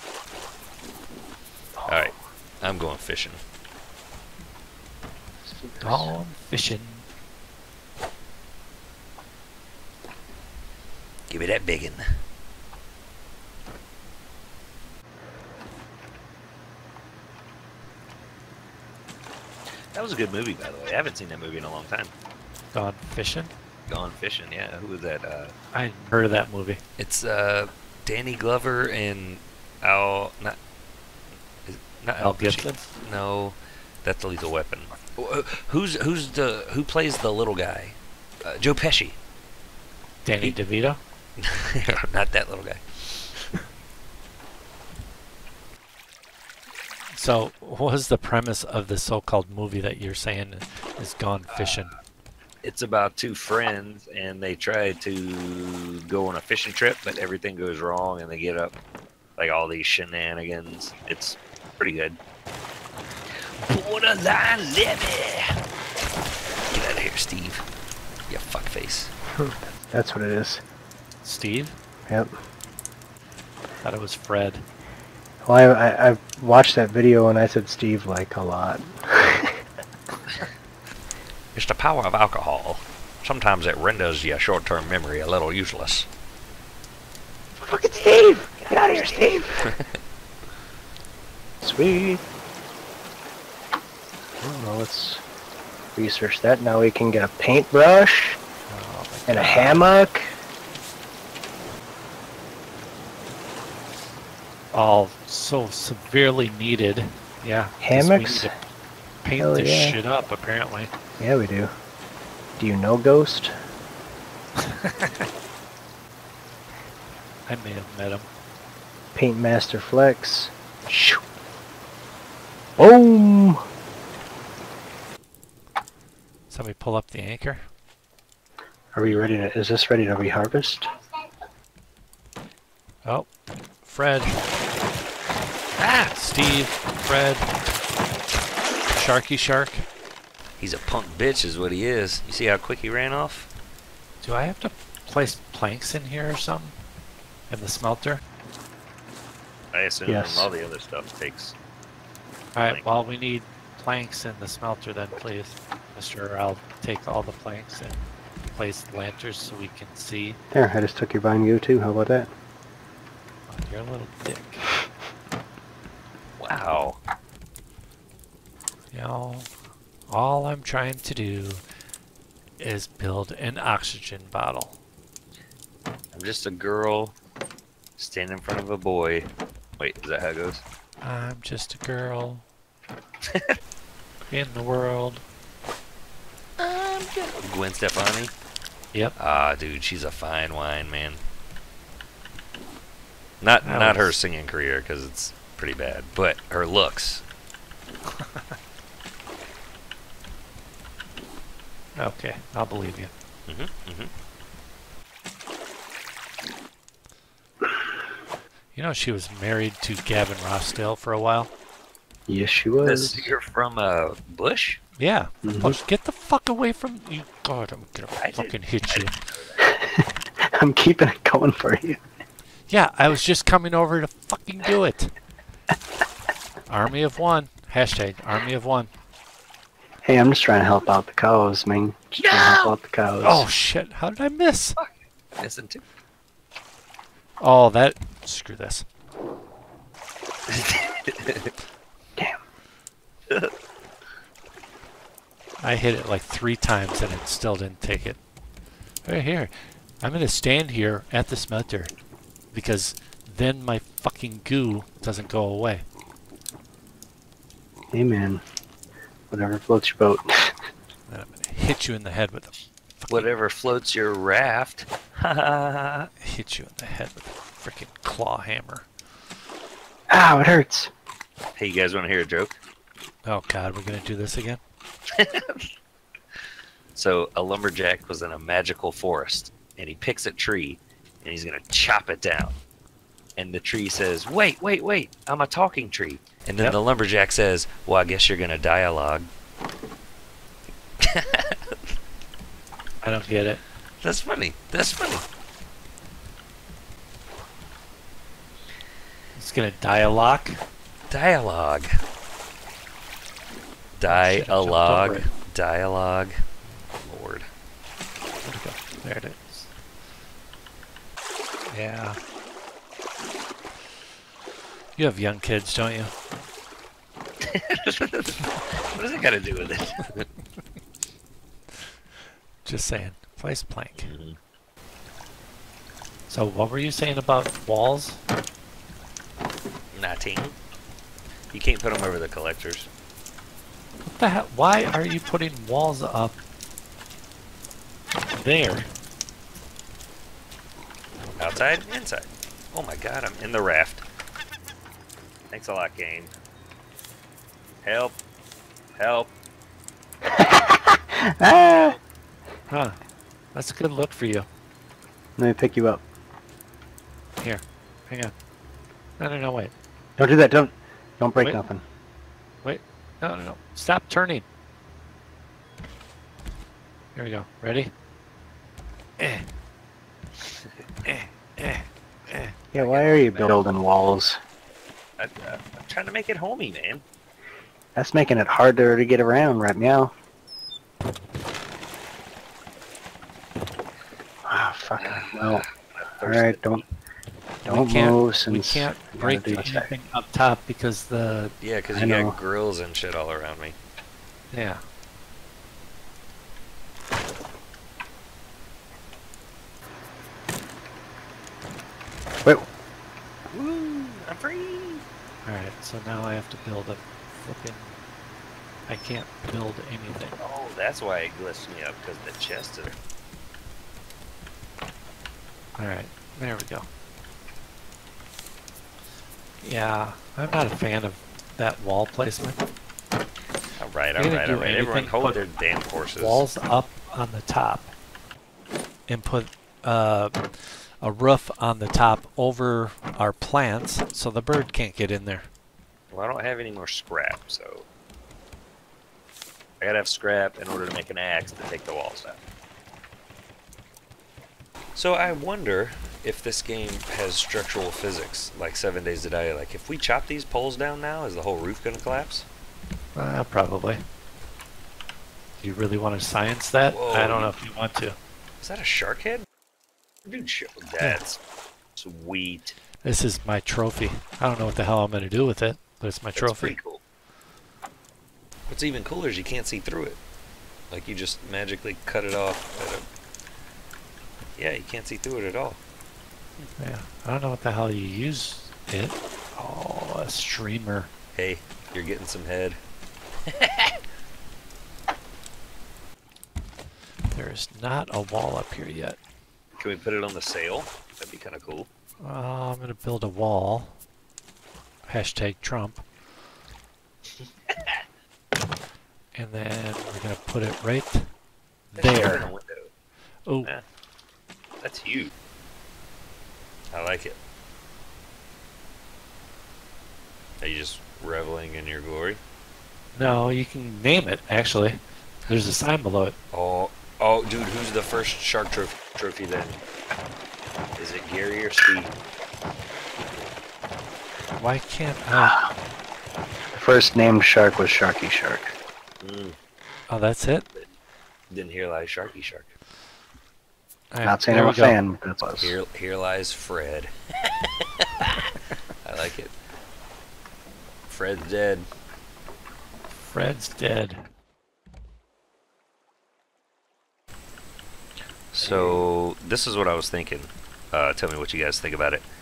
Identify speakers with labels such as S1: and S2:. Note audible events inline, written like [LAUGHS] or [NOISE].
S1: Alright, I'm going fishing.
S2: Gone fishing.
S1: Give me that biggin. That was a good movie, by the way. I haven't seen that movie in a long time.
S2: Gone fishing?
S1: Gone Fishing, yeah. Who was that? Uh,
S2: I heard of that movie.
S1: it's uh, Danny Glover and Al. Not, is, not Al,
S2: Al. Gibson?
S1: No, that's the Lethal Weapon. Who's who's the who plays the little guy? Uh, Joe Pesci.
S2: Danny
S1: He-
S2: DeVito? [LAUGHS]
S1: not that little guy.
S2: So, what was the premise of the so-called movie that you're saying is gone uh, fishing?
S1: It's about two friends and they try to go on a fishing trip, but everything goes wrong and they get up like all these shenanigans. It's pretty good. Borderline Levy! Get out of here, Steve. You fuckface. [LAUGHS]
S3: That's what it is.
S2: Steve?
S3: Yep.
S2: Thought it was Fred.
S3: Well, I, I, I watched that video and I said Steve like a lot. [LAUGHS]
S1: It's the power of alcohol. Sometimes it renders your short-term memory a little useless.
S3: Fucking Steve! Get out of here, Steve! [LAUGHS] Sweet. Well, let's research that. Now we can get a paintbrush
S2: Oh my
S3: and a hammock.
S2: All so severely needed. Yeah. 'cause we
S3: Hammocks?
S2: need to Paint
S3: Hell
S2: this
S3: yeah.
S2: shit up, apparently.
S3: Yeah, we do. Do you know Ghost? [LAUGHS]
S2: I may have met him.
S3: Paint Master Flex. Shoo. Boom!
S2: Somebody pull up the anchor.
S3: Are we ready to? Is this ready to reharvest?
S2: Oh, Fred. Ah, Steve, Fred, Sharky Shark.
S1: He's a punk bitch, is what he is. You see how quick he ran off?
S2: Do I have to place planks in here or something? In the smelter?
S1: I assume
S3: Yes.
S1: all the other stuff takes.
S2: Alright, well, we need planks in the smelter then, please. Mister, I'll take all the planks and place lanterns so we can see.
S3: There, I just took your vine goo too. How about that?
S2: Oh, you're a little dick.
S1: Wow.
S2: You know, all I'm trying to do is build an oxygen bottle.
S1: I'm just a girl standing in front of a boy. Wait, is that how it goes?
S2: I'm just a girl [LAUGHS] in the world.
S1: I'm just Gwen Stefani?
S2: Yep.
S1: Ah, dude, she's a fine wine, man. Not
S2: That
S1: not her singing career because it's pretty bad, but her looks. [LAUGHS]
S2: Okay, I'll believe you.
S1: hmm hmm
S2: You know, she was married to Gavin Rossdale for a while.
S3: Yes, she was.
S1: You're from uh, Bush?
S2: Yeah.
S3: Mhm.
S2: Look, get the fuck away from you. God, I'm gonna
S1: I didn't-
S2: fucking hit you. [LAUGHS]
S3: I'm keeping it going for you.
S2: Yeah, I was just coming over to fucking do it. [LAUGHS] Army of one. Hashtag Army of one.
S3: Hey, I'm just trying to help out the cows, man. Just trying to help out the cows.
S2: Oh shit! How did I miss?
S1: Listen to.
S2: Oh, that. Screw this. [LAUGHS]
S3: damn. [LAUGHS]
S2: I hit it like three times and it still didn't take it. Right here. I'm gonna stand here at the smelter because then my fucking goo doesn't go away.
S3: Hey, man. Whatever floats your boat. [LAUGHS]
S2: I'm gonna hit you in the head with a fucking
S1: Whatever floats your raft. [LAUGHS]
S2: hit you in the head with a freaking claw hammer.
S3: Ow, it hurts.
S1: hey, you guys want to hear a joke?
S2: Oh god, we're gonna do this again? [LAUGHS]
S1: So a lumberjack was in a magical forest, and he picks a tree, and he's gonna chop it down. And the tree says, "Wait, wait, wait! I'm a talking tree." And then
S2: Yep.
S1: the lumberjack says, "Well, I guess you're gonna dialogue."
S2: I don't get it.
S1: That's funny. That's funny.
S2: It's gonna dialogue.
S1: Dialogue.
S2: Oh, over
S1: Dialogue. Dialogue. Lord.
S2: Where'd it go? There it is. Yeah. You have young kids, don't you? [LAUGHS]
S1: what does it got to do with it? [LAUGHS]
S2: Just saying. Place plank.
S1: Mhm.
S2: So what were you saying about walls?
S1: Nothing. You can't put them over the collectors.
S2: What the hell? Why are you putting walls up there?
S1: Outside, inside. Oh my god, I'm in the raft. Thanks a lot, game. Help. Help. [LAUGHS]
S3: Ah!
S2: Huh. That's a good look for you.
S3: Let me pick you up.
S2: Here. Hang on. No, no, no, wait.
S3: Don't do that. Don't. Don't break
S2: Wait.
S3: nothing. Wait.
S2: No, no, no. Stop turning. Here we go. Ready? Eh. Eh, eh, eh.
S3: Yeah. Why are you building walls?
S1: I, I, I'm trying to make it homey, man.
S3: That's making it harder to get around, right now. Ah, fuck. Well, all right. Don't. Don't
S2: we can't,
S3: move
S2: we can't break
S3: do this.
S2: anything up top because the
S1: Yeah, because you
S3: know.
S1: got grills and shit all around me.
S2: Yeah.
S3: Wait,
S1: Woo! I'm free.
S2: Alright, so now I have to build a flipping. I can't build anything.
S1: Oh, that's why it glitched me up because the chest are.
S2: Alright, there we go. Yeah, I'm not a fan of that wall placement.
S1: All right,
S2: You're
S1: all
S2: gonna
S1: right,
S2: do
S1: all right. Everyone hold their damn horses.
S2: Walls up on the top. And put uh, a roof on the top over our plants so the bird can't get in there.
S1: Well, I don't have any more scrap, so I gotta have scrap in order to make an axe to take the walls down. So I wonder if this game has structural physics, like Seven Days to Die. Like, if we chop these poles down now, is the whole roof gonna collapse?
S2: Uh, probably. Do you really want to science that?
S1: Whoa,
S2: I don't know if you want to.
S1: Is that a shark head? Dude, sh- that's sweet.
S2: This is my trophy. I don't know what the hell I'm going to do with it, but it's my
S1: That's
S2: trophy.
S1: pretty cool. What's even cooler is you can't see through it. Like you just magically cut it off. At a... Yeah, you can't see through it at all.
S2: Yeah, I don't know what the hell you use it. Oh, a streamer.
S1: Hey, you're getting some head. [LAUGHS]
S2: There's not a wall up here yet.
S1: Can we put it on the sail? That'd be kind of cool.
S2: Uh, I'm going to build a wall. Hashtag Trump. [LAUGHS] and then we're going to put it right there.
S1: than a window.
S2: Oh,
S1: Yeah. That's huge. I like it. Are you just reveling in your glory?
S2: no, you can name it, actually. There's a sign below it.
S1: Oh, oh, dude, who's the first shark trophy, trophy then? Is it Gary or Steve?
S2: Why can't I?
S3: the first named shark was Sharky Shark.
S1: Mm,
S2: Oh, that's it?
S1: didn't hear lies Sharky Shark.
S2: Alright,
S3: Not saying I'm a
S2: go.
S3: fan, but that's what
S1: Here, here lies Fred. [LAUGHS] I like it. Fred's dead.
S2: Fred's dead.
S1: So this is what I was thinking. Uh, tell me what you guys think about it.